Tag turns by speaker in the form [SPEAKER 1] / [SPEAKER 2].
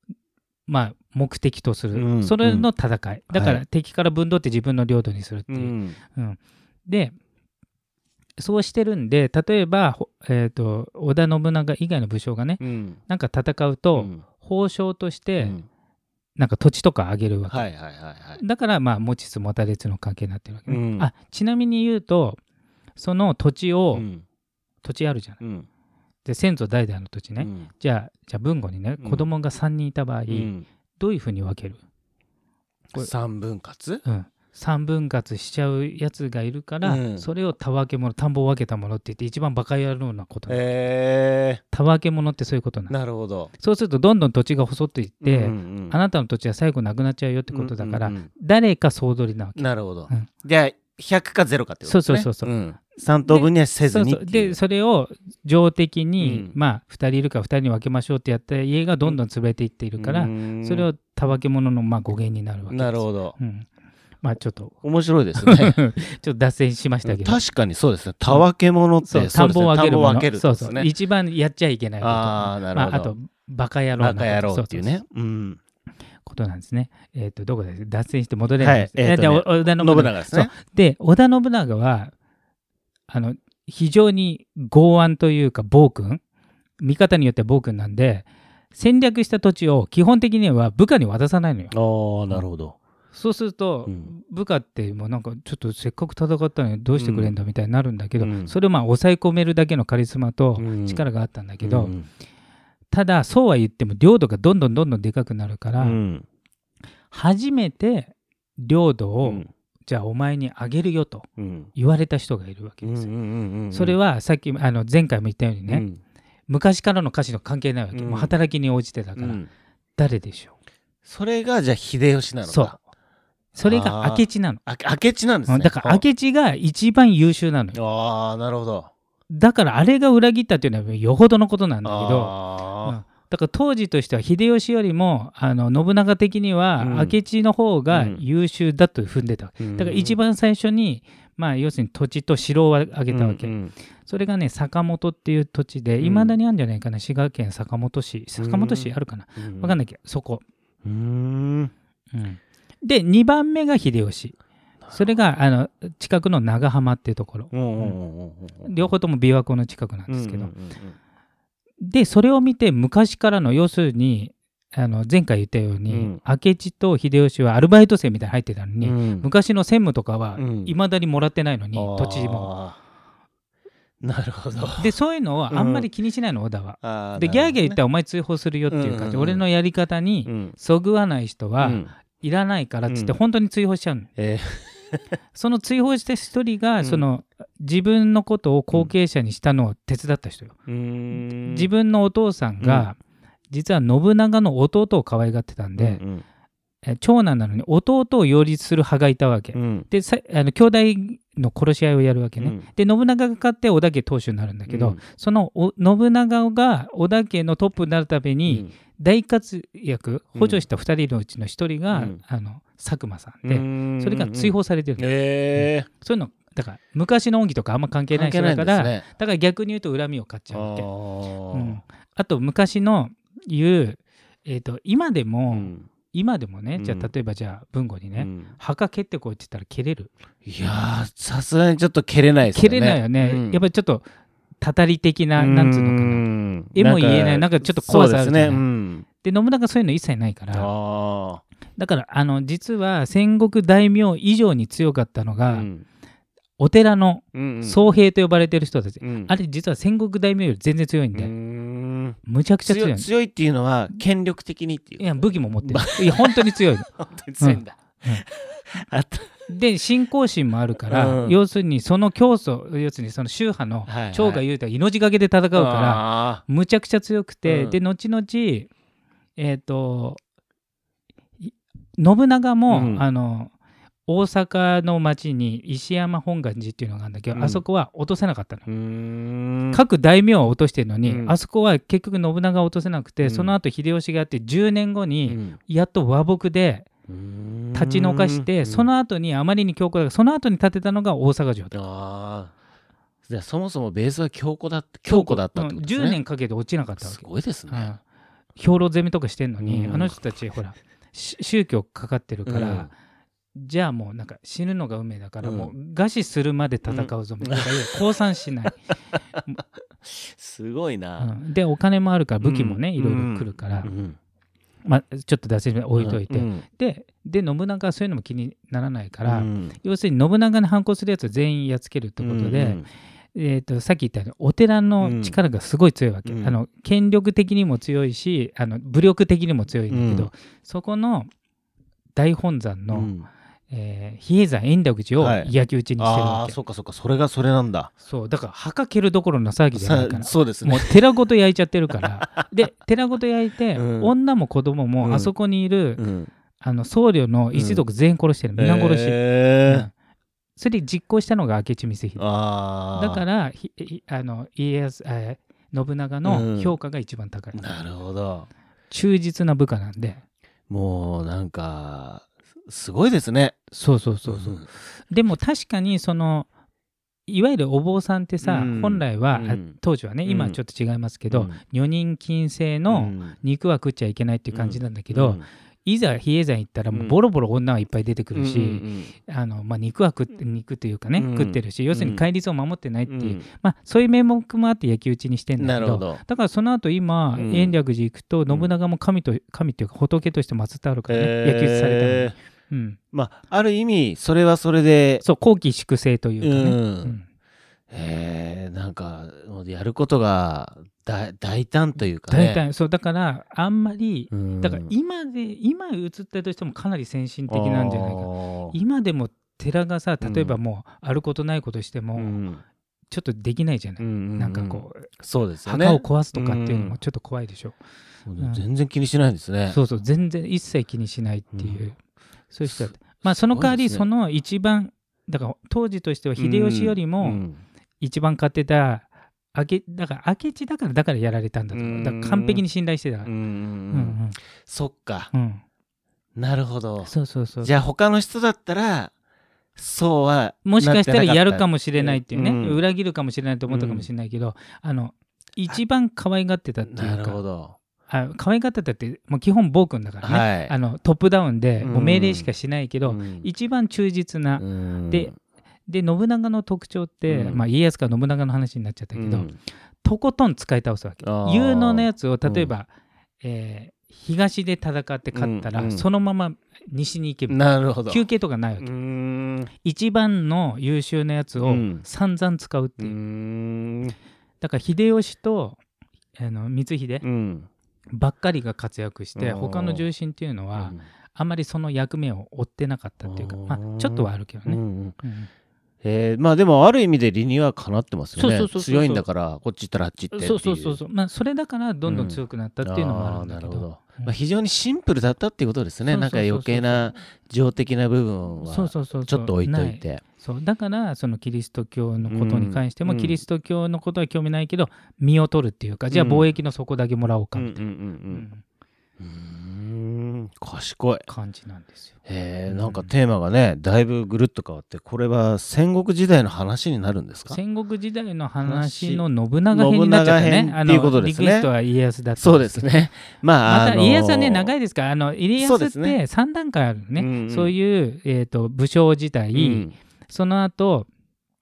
[SPEAKER 1] まあ、目的とする、
[SPEAKER 2] うん
[SPEAKER 1] それの戦い、だか
[SPEAKER 2] は
[SPEAKER 1] ら敵から分取って自分の領土にするっていう
[SPEAKER 2] う、ん
[SPEAKER 1] でそうしてるんで例えば、ほえー、と織田信長以外の武将がね
[SPEAKER 2] うん
[SPEAKER 1] なんか戦う
[SPEAKER 2] う
[SPEAKER 1] と、
[SPEAKER 2] ん
[SPEAKER 1] 報奨とし
[SPEAKER 2] う
[SPEAKER 1] て、
[SPEAKER 2] ん
[SPEAKER 1] なんか土地とかあげるわけ、
[SPEAKER 2] はいはいはいはい
[SPEAKER 1] だからまあ持ちつ持たれつの関係になってるわけね、
[SPEAKER 2] うん
[SPEAKER 1] あちなみに言うとその土地を、
[SPEAKER 2] うん
[SPEAKER 1] 土地あるじゃない
[SPEAKER 2] うん
[SPEAKER 1] で先祖代々の土地ね、
[SPEAKER 2] うん
[SPEAKER 1] じゃあじゃあ文後にね
[SPEAKER 2] うん
[SPEAKER 1] 子供が3人いた場合、
[SPEAKER 2] うん
[SPEAKER 1] どういうふうに分ける、これ
[SPEAKER 2] 三分割
[SPEAKER 1] うん、3分割しちゃうやつがいるから、
[SPEAKER 2] うん
[SPEAKER 1] それを田分け者田んぼ分けたものって言って一番バカ野郎なこと、
[SPEAKER 2] へえ
[SPEAKER 1] 田分け者ってそういうことなの
[SPEAKER 2] なるほど
[SPEAKER 1] そうするとどんどん土地が細っていって、
[SPEAKER 2] うんうん
[SPEAKER 1] あなたの土地は最後なくなっちゃうよってことだから、
[SPEAKER 2] うんうんうん
[SPEAKER 1] 誰か総取りなわけ
[SPEAKER 2] なるほど
[SPEAKER 1] うん
[SPEAKER 2] じゃあ100か0かってことですね
[SPEAKER 1] そうそうそうそうん
[SPEAKER 2] 三等分にはせずに
[SPEAKER 1] そうそうでそれを情的に、
[SPEAKER 2] うん
[SPEAKER 1] まあ2人いるから2人に分けましょうってやった家がどんどん潰れていっているから、それ
[SPEAKER 2] を
[SPEAKER 1] をたわけ者のまあ語源になるわけです
[SPEAKER 2] なるほど
[SPEAKER 1] うん、まあちょっと
[SPEAKER 2] 面白いですね
[SPEAKER 1] ちょっと脱線しましたけど、
[SPEAKER 2] 確かにそうですねたわけものって
[SPEAKER 1] そう
[SPEAKER 2] そ
[SPEAKER 1] 田
[SPEAKER 2] うんですね
[SPEAKER 1] ぼを分
[SPEAKER 2] 田
[SPEAKER 1] ける
[SPEAKER 2] んぼ
[SPEAKER 1] も
[SPEAKER 2] を
[SPEAKER 1] の、
[SPEAKER 2] 分けるん
[SPEAKER 1] そう
[SPEAKER 2] で
[SPEAKER 1] そ
[SPEAKER 2] す
[SPEAKER 1] う
[SPEAKER 2] ね
[SPEAKER 1] 一番やっちゃいけないこと
[SPEAKER 2] ああなる
[SPEAKER 1] ま
[SPEAKER 2] ほど
[SPEAKER 1] あ、あとバカ野
[SPEAKER 2] バ
[SPEAKER 1] 郎なこと
[SPEAKER 2] カ野郎っていう
[SPEAKER 1] そうそう
[SPEAKER 2] ねうん
[SPEAKER 1] そうことなんですねえっ、とどこです脱線して戻れないです、
[SPEAKER 2] はいえーとね
[SPEAKER 1] でお織田信
[SPEAKER 2] 信
[SPEAKER 1] 長
[SPEAKER 2] 長ですね
[SPEAKER 1] で織田信長はあの非常に剛腕というか暴君味方によっては暴君なんで戦略した土地を基本的には部下に渡さないのよ
[SPEAKER 2] ああなるほど
[SPEAKER 1] そうすると、
[SPEAKER 2] うん
[SPEAKER 1] 部下ってもうなんかちょっとせっかく戦ったのにどうしてくれんだみたいになるんだけど、
[SPEAKER 2] うん
[SPEAKER 1] それをまあ抑え込めるだけのカリスマと力があったんだけど、
[SPEAKER 2] うん
[SPEAKER 1] ただそうは言っても領土がどんどんどんどんでかくなるから、
[SPEAKER 2] うん
[SPEAKER 1] 初めて領土
[SPEAKER 2] う
[SPEAKER 1] を、
[SPEAKER 2] ん
[SPEAKER 1] じゃあお前にあげるよと
[SPEAKER 2] うん
[SPEAKER 1] 言われた人がいるわけ
[SPEAKER 2] うん
[SPEAKER 1] で
[SPEAKER 2] う
[SPEAKER 1] すよ。
[SPEAKER 2] んうんうん
[SPEAKER 1] それはさっきあの前回も言ったようにね、
[SPEAKER 2] うん
[SPEAKER 1] 昔からの歌詞と関係ないわけ、
[SPEAKER 2] うん
[SPEAKER 1] もう働きに応じてだから、
[SPEAKER 2] うん
[SPEAKER 1] 誰でしょ
[SPEAKER 2] それがじゃあ秀吉な
[SPEAKER 1] う
[SPEAKER 2] のか
[SPEAKER 1] そうそれが明智なの、
[SPEAKER 2] あ明智なんです
[SPEAKER 1] う
[SPEAKER 2] ね
[SPEAKER 1] んだから明智が一番優秀なのよ
[SPEAKER 2] ああなるほど
[SPEAKER 1] だからあれが裏切ったっていうのはよほどのことなんだけど、う
[SPEAKER 2] あ
[SPEAKER 1] んだから当時としては秀吉よりもあの信長的には
[SPEAKER 2] うん
[SPEAKER 1] 明智の方が
[SPEAKER 2] うん
[SPEAKER 1] 優秀だと踏んでたわけ、
[SPEAKER 2] ー
[SPEAKER 1] だから一番最初にまあ要するに土地と城をあげたわけ、
[SPEAKER 2] うんうん
[SPEAKER 1] それがね坂本っていう土地で
[SPEAKER 2] うん
[SPEAKER 1] いまだにあるんじゃないかな滋賀県坂本市坂本市あるかな、
[SPEAKER 2] うん
[SPEAKER 1] わかんないけどそこ、
[SPEAKER 2] うーん
[SPEAKER 1] で2番目が秀吉それがあの近くの長浜っていうところ
[SPEAKER 2] うんうんうんうん
[SPEAKER 1] 両方とも琵琶湖の近くなん
[SPEAKER 2] うん
[SPEAKER 1] ですけど、
[SPEAKER 2] うんうんうん
[SPEAKER 1] でそれを見て昔からの要するにあの前回言ったように、
[SPEAKER 2] うん
[SPEAKER 1] 明智と秀吉はアルバイト生みたいに入ってたのに、
[SPEAKER 2] うん
[SPEAKER 1] 昔の専務とかは
[SPEAKER 2] うん
[SPEAKER 1] いまだにもらってないのに、土地も。
[SPEAKER 2] あーなるほど
[SPEAKER 1] でそういうのはあんまり気にしないの小田は。
[SPEAKER 2] あ
[SPEAKER 1] でギャーギャー言っ
[SPEAKER 2] ら
[SPEAKER 1] たらお前追放するよってい
[SPEAKER 2] う
[SPEAKER 1] う
[SPEAKER 2] んう
[SPEAKER 1] 感
[SPEAKER 2] んう
[SPEAKER 1] じ、
[SPEAKER 2] ん
[SPEAKER 1] 俺のやり方にそぐわない人はいらないからっつって
[SPEAKER 2] うん
[SPEAKER 1] 本当に追放しちゃうの、
[SPEAKER 2] え
[SPEAKER 1] その追放した一人が、
[SPEAKER 2] うん
[SPEAKER 1] その自分のことを後継者にしたのを手伝った人よ。自分のお父さんが、実は信長の弟を可愛がってたんで、
[SPEAKER 2] うん
[SPEAKER 1] え長男なのに弟を擁立する派がいたわけ、
[SPEAKER 2] うん
[SPEAKER 1] でさあの兄弟の殺し合いをやるわけね、
[SPEAKER 2] うん
[SPEAKER 1] で信長が勝って織田家当主になるんだけど、
[SPEAKER 2] うん
[SPEAKER 1] そのお信長が織田家のトップになるために大活躍補助した2人のうちの1人が、
[SPEAKER 2] うん
[SPEAKER 1] あの佐久間さ
[SPEAKER 2] う
[SPEAKER 1] んで、
[SPEAKER 2] ん
[SPEAKER 1] それが追放されてるの、
[SPEAKER 2] え
[SPEAKER 1] そういうのだから昔の恩義とかあんま関係
[SPEAKER 2] え
[SPEAKER 1] ない人だから、
[SPEAKER 2] ね
[SPEAKER 1] だから逆に言うと恨みを買っちゃうわけ。
[SPEAKER 2] あ
[SPEAKER 1] うんあと昔の言う、えー、と今でも、
[SPEAKER 2] ーうん
[SPEAKER 1] 今でもねじゃ
[SPEAKER 2] うん
[SPEAKER 1] あ例えばじゃあ文語にね、
[SPEAKER 2] うん
[SPEAKER 1] 墓蹴ってこいって言ったら蹴れる、
[SPEAKER 2] いやーさすがにちょっと蹴れないです
[SPEAKER 1] 蹴
[SPEAKER 2] よね
[SPEAKER 1] れないよね、
[SPEAKER 2] うん
[SPEAKER 1] やっぱりちょっとたたり的な
[SPEAKER 2] うーん
[SPEAKER 1] なんつうのかな
[SPEAKER 2] うん
[SPEAKER 1] 絵も言えないなんかちょっと怖さ
[SPEAKER 2] そ
[SPEAKER 1] ある
[SPEAKER 2] う
[SPEAKER 1] じゃ
[SPEAKER 2] ですね。
[SPEAKER 1] ない
[SPEAKER 2] うん。
[SPEAKER 1] で信長そういうの一切ないから
[SPEAKER 2] あ
[SPEAKER 1] だからあの実は戦国大名以上に強かったの
[SPEAKER 2] あ。
[SPEAKER 1] が、
[SPEAKER 2] うん
[SPEAKER 1] お寺の
[SPEAKER 2] うん。
[SPEAKER 1] 僧兵と呼ばれてる人たち、
[SPEAKER 2] うん。
[SPEAKER 1] あれ実は戦国大名より全然強いん
[SPEAKER 2] う
[SPEAKER 1] で、
[SPEAKER 2] ーん。
[SPEAKER 1] むちゃくちゃ強
[SPEAKER 2] 強
[SPEAKER 1] い
[SPEAKER 2] い
[SPEAKER 1] んです
[SPEAKER 2] 強いっていうのは権力的にっていう。
[SPEAKER 1] いや武器も持ってるいや本当 に強いの
[SPEAKER 2] 本当に強いんだ。
[SPEAKER 1] うんうん
[SPEAKER 2] あった。
[SPEAKER 1] で信仰心もあるから、
[SPEAKER 2] うん
[SPEAKER 1] 要するにその競争要するにその宗派の
[SPEAKER 2] はいはい
[SPEAKER 1] 長が言うたら命がけで戦うから、
[SPEAKER 2] ら。
[SPEAKER 1] むちゃくちゃ強くて、
[SPEAKER 2] うん
[SPEAKER 1] で後々えっ、とい信長も、
[SPEAKER 2] うん
[SPEAKER 1] あの大阪の町に石山本願寺っていうのがあるんだけど、
[SPEAKER 2] うん
[SPEAKER 1] あそこは落とせなかったの。
[SPEAKER 2] うーん。
[SPEAKER 1] 各大名は落としてるのに、
[SPEAKER 2] うん
[SPEAKER 1] あそこは結局信長は落とせなく
[SPEAKER 2] う
[SPEAKER 1] て、
[SPEAKER 2] ん
[SPEAKER 1] その後秀吉がやって10年後
[SPEAKER 2] う
[SPEAKER 1] に、
[SPEAKER 2] ん
[SPEAKER 1] やっと和睦で立ち退かして、
[SPEAKER 2] うん
[SPEAKER 1] その後にあまりに強固だからその後に建てたのが大阪城だ
[SPEAKER 2] ああじゃあそもそもベースは強固だった強固だったってことですね、
[SPEAKER 1] うん10年かけて落ちなかったわ
[SPEAKER 2] す
[SPEAKER 1] け
[SPEAKER 2] ごいです
[SPEAKER 1] う
[SPEAKER 2] ね
[SPEAKER 1] ん、兵糧攻めとかしてんのに、
[SPEAKER 2] うん
[SPEAKER 1] あの人たちほらし宗教かかってるから、
[SPEAKER 2] うん
[SPEAKER 1] じゃあもうなんか死ぬのが運命だから、
[SPEAKER 2] うん
[SPEAKER 1] もう餓死するまで戦うぞみたいな、 降参しない、
[SPEAKER 2] す ごいうな、
[SPEAKER 1] んでお金もあるから武器もね、
[SPEAKER 2] うん
[SPEAKER 1] いろいろ来るから、
[SPEAKER 2] うん
[SPEAKER 1] まあ、ちょっと出せる置いといて、
[SPEAKER 2] うん
[SPEAKER 1] でで信長はそういうのも気にならないから、
[SPEAKER 2] うん
[SPEAKER 1] 要するに信長に反抗するやつを全員やっつけるってことで、
[SPEAKER 2] うん
[SPEAKER 1] えー、とさっき言ったようにお寺の力がすごい強いわけ、
[SPEAKER 2] うん
[SPEAKER 1] あの権力的にも強いしあの武力的にも強いんだけど、
[SPEAKER 2] うん
[SPEAKER 1] そこの大本山
[SPEAKER 2] う
[SPEAKER 1] の、
[SPEAKER 2] ん
[SPEAKER 1] えー比叡山延暦寺を
[SPEAKER 2] はい
[SPEAKER 1] 焼き討ちにしてる
[SPEAKER 2] あ
[SPEAKER 1] わ
[SPEAKER 2] あ
[SPEAKER 1] け、
[SPEAKER 2] そっかそっかそれがそれなんだ
[SPEAKER 1] そうだから墓蹴るどころの騒ぎじゃないから
[SPEAKER 2] さ そうです
[SPEAKER 1] も
[SPEAKER 2] ね
[SPEAKER 1] う寺ごと焼いちゃってるからで寺ごと焼いて、
[SPEAKER 2] うん
[SPEAKER 1] 女も子供
[SPEAKER 2] うん
[SPEAKER 1] もあそこにいる、
[SPEAKER 2] うん
[SPEAKER 1] あの僧侶の一族全員殺してる、皆殺し、
[SPEAKER 2] えー
[SPEAKER 1] うんそれで実行したのが明智光秀
[SPEAKER 2] ああ
[SPEAKER 1] だからひひあの家康、えー信長
[SPEAKER 2] うん
[SPEAKER 1] の評価が一番高い、
[SPEAKER 2] なるほど
[SPEAKER 1] 忠実な部下なんで
[SPEAKER 2] もうなんかすごいですね
[SPEAKER 1] そうそうそうそう、
[SPEAKER 2] ん
[SPEAKER 1] でも確かにそのいわゆるお坊さんってさ、
[SPEAKER 2] うん
[SPEAKER 1] 本来は、あ
[SPEAKER 2] うん
[SPEAKER 1] 当時はね今はちょっと違いますけ
[SPEAKER 2] う
[SPEAKER 1] ど、
[SPEAKER 2] ん
[SPEAKER 1] 女人禁制の肉は食っちゃいけないっていう感じなんだけど、
[SPEAKER 2] うん
[SPEAKER 1] いざ比叡山行ったらもううんボロボロ女はいっぱい出てくるし、
[SPEAKER 2] うんうん
[SPEAKER 1] あのまあ、肉は食って肉というかね、
[SPEAKER 2] うん
[SPEAKER 1] 食ってるし要するに戒律を守ってないっていう、
[SPEAKER 2] うん
[SPEAKER 1] まあ、そういう名目もあって焼き討ちにしてん
[SPEAKER 2] な
[SPEAKER 1] だけ
[SPEAKER 2] る
[SPEAKER 1] ど
[SPEAKER 2] ほど
[SPEAKER 1] だからその後今、
[SPEAKER 2] うん
[SPEAKER 1] 延暦寺行くと信長も神と神っていうか仏として祀ってあるからね、
[SPEAKER 2] えー
[SPEAKER 1] 焼き討ちされたのに、うん、
[SPEAKER 2] まあある意味それはそれで
[SPEAKER 1] そう後期粛清というかね、
[SPEAKER 2] うん
[SPEAKER 1] うん
[SPEAKER 2] へえなんかもうやることが大大胆というかね
[SPEAKER 1] 大体そうだからあんまり
[SPEAKER 2] うん
[SPEAKER 1] だから今で今映ったとしてもかなり先進的なんじゃない
[SPEAKER 2] あ
[SPEAKER 1] かな
[SPEAKER 2] ー
[SPEAKER 1] 今でも寺がさ例えばもうあることないことしても、
[SPEAKER 2] うん
[SPEAKER 1] ちょっとできないじゃない、
[SPEAKER 2] う
[SPEAKER 1] なんかこう、
[SPEAKER 2] そうですよね
[SPEAKER 1] 墓を壊すとかっていうのもちょっと怖いでしょ、ん
[SPEAKER 2] 全然気にしないですね
[SPEAKER 1] そうそう全然一切気にしないっていう、
[SPEAKER 2] うん
[SPEAKER 1] そういう人だったまあその代わり
[SPEAKER 2] すご
[SPEAKER 1] そ
[SPEAKER 2] いですね
[SPEAKER 1] の一番だから当時としては秀吉より
[SPEAKER 2] う
[SPEAKER 1] も
[SPEAKER 2] ん
[SPEAKER 1] 一番買ってた明けだから明智だからだからやられたんだと
[SPEAKER 2] う
[SPEAKER 1] 思
[SPEAKER 2] ん
[SPEAKER 1] うだから完璧に信頼してたか
[SPEAKER 2] うん
[SPEAKER 1] ら
[SPEAKER 2] うん
[SPEAKER 1] う
[SPEAKER 2] う
[SPEAKER 1] ん
[SPEAKER 2] んそっか
[SPEAKER 1] うんうん
[SPEAKER 2] なるほど
[SPEAKER 1] そうそうそう
[SPEAKER 2] じゃあ他の人だったらそうは
[SPEAKER 1] もしかしたらやるかもしれないっていうね、
[SPEAKER 2] うん
[SPEAKER 1] 裏切るかもしれないと思ったかもしれないけど、あの一番可愛がってた
[SPEAKER 2] な
[SPEAKER 1] っ
[SPEAKER 2] ってて
[SPEAKER 1] い
[SPEAKER 2] たな
[SPEAKER 1] う
[SPEAKER 2] るほ
[SPEAKER 1] か
[SPEAKER 2] ど
[SPEAKER 1] あ可愛がってたってもう基本暴君だからね、
[SPEAKER 2] はい
[SPEAKER 1] あのトップダウンでもう命令しかしないけど、
[SPEAKER 2] うん
[SPEAKER 1] 一番忠実な、
[SPEAKER 2] うん
[SPEAKER 1] でで信長の特徴って、
[SPEAKER 2] うん
[SPEAKER 1] まあ、家康から信長の話になっちゃったけど、
[SPEAKER 2] うん
[SPEAKER 1] とことん使い倒すわけ
[SPEAKER 2] あー
[SPEAKER 1] 有能なやつを例えば、えー東で戦って勝ったら、
[SPEAKER 2] うんうん
[SPEAKER 1] そのまま西に行けば
[SPEAKER 2] なるほど
[SPEAKER 1] 休憩とかないわけ、
[SPEAKER 2] うん
[SPEAKER 1] 一番の優秀なやつ
[SPEAKER 2] う
[SPEAKER 1] を
[SPEAKER 2] ん
[SPEAKER 1] 散々使うって
[SPEAKER 2] う
[SPEAKER 1] いう、
[SPEAKER 2] ん
[SPEAKER 1] だから秀吉とあの光秀
[SPEAKER 2] うん
[SPEAKER 1] ばっかりが活躍して、
[SPEAKER 2] うん
[SPEAKER 1] 他の重心っていうのは、あんまりその役目を負ってなかったっていうか、
[SPEAKER 2] うん
[SPEAKER 1] まあ、ちょっとはあるけど
[SPEAKER 2] うんう
[SPEAKER 1] ね、
[SPEAKER 2] ん
[SPEAKER 1] うん
[SPEAKER 2] えーまあでもある意味で理にはかなってますよね
[SPEAKER 1] そうそうそうそう
[SPEAKER 2] 強いんだからこっち行ったらあっち行ってってい
[SPEAKER 1] そうそうそうそうまあそれだからどんどん強くなったっていうのもあるんだけ
[SPEAKER 2] あーなる
[SPEAKER 1] ど,、
[SPEAKER 2] ほど
[SPEAKER 1] うん
[SPEAKER 2] まあ、非常にシンプルだったっていうことですね
[SPEAKER 1] そうそう
[SPEAKER 2] なん
[SPEAKER 1] そう
[SPEAKER 2] か
[SPEAKER 1] そう
[SPEAKER 2] 余計な情的な部分は
[SPEAKER 1] そうそうそう
[SPEAKER 2] ちょっと置いとい
[SPEAKER 1] な
[SPEAKER 2] て
[SPEAKER 1] そうだからそのキリスト教のことに関しても、
[SPEAKER 2] うん
[SPEAKER 1] キリスト教のことは興味ないけど身を取るっていうかじゃあ
[SPEAKER 2] うん
[SPEAKER 1] 貿易の底だけもらおうか
[SPEAKER 2] うんうん
[SPEAKER 1] みたいな、うん
[SPEAKER 2] うんうんうーん賢い
[SPEAKER 1] 感じなんですよ。
[SPEAKER 2] え
[SPEAKER 1] う
[SPEAKER 2] ー、
[SPEAKER 1] ん
[SPEAKER 2] なんかテーマがねだいぶぐるっと変わってこれは戦国時代の話になるんですか
[SPEAKER 1] 戦国時代の話の信長編になっちゃった
[SPEAKER 2] 信長
[SPEAKER 1] ね。
[SPEAKER 2] 編
[SPEAKER 1] あ
[SPEAKER 2] っていうこ
[SPEAKER 1] の
[SPEAKER 2] とで
[SPEAKER 1] リ
[SPEAKER 2] す
[SPEAKER 1] ク
[SPEAKER 2] ね
[SPEAKER 1] エストは家康だった
[SPEAKER 2] そうんです
[SPEAKER 1] けど。
[SPEAKER 2] ね まあ、
[SPEAKER 1] また家康はね長
[SPEAKER 2] い
[SPEAKER 1] いですからあの家
[SPEAKER 2] そう
[SPEAKER 1] 康
[SPEAKER 2] で
[SPEAKER 1] っ
[SPEAKER 2] すね
[SPEAKER 1] て三段階あるのね。
[SPEAKER 2] う
[SPEAKER 1] そ
[SPEAKER 2] んう
[SPEAKER 1] う
[SPEAKER 2] ん
[SPEAKER 1] いうえっ、と武将時代、
[SPEAKER 2] うん
[SPEAKER 1] その後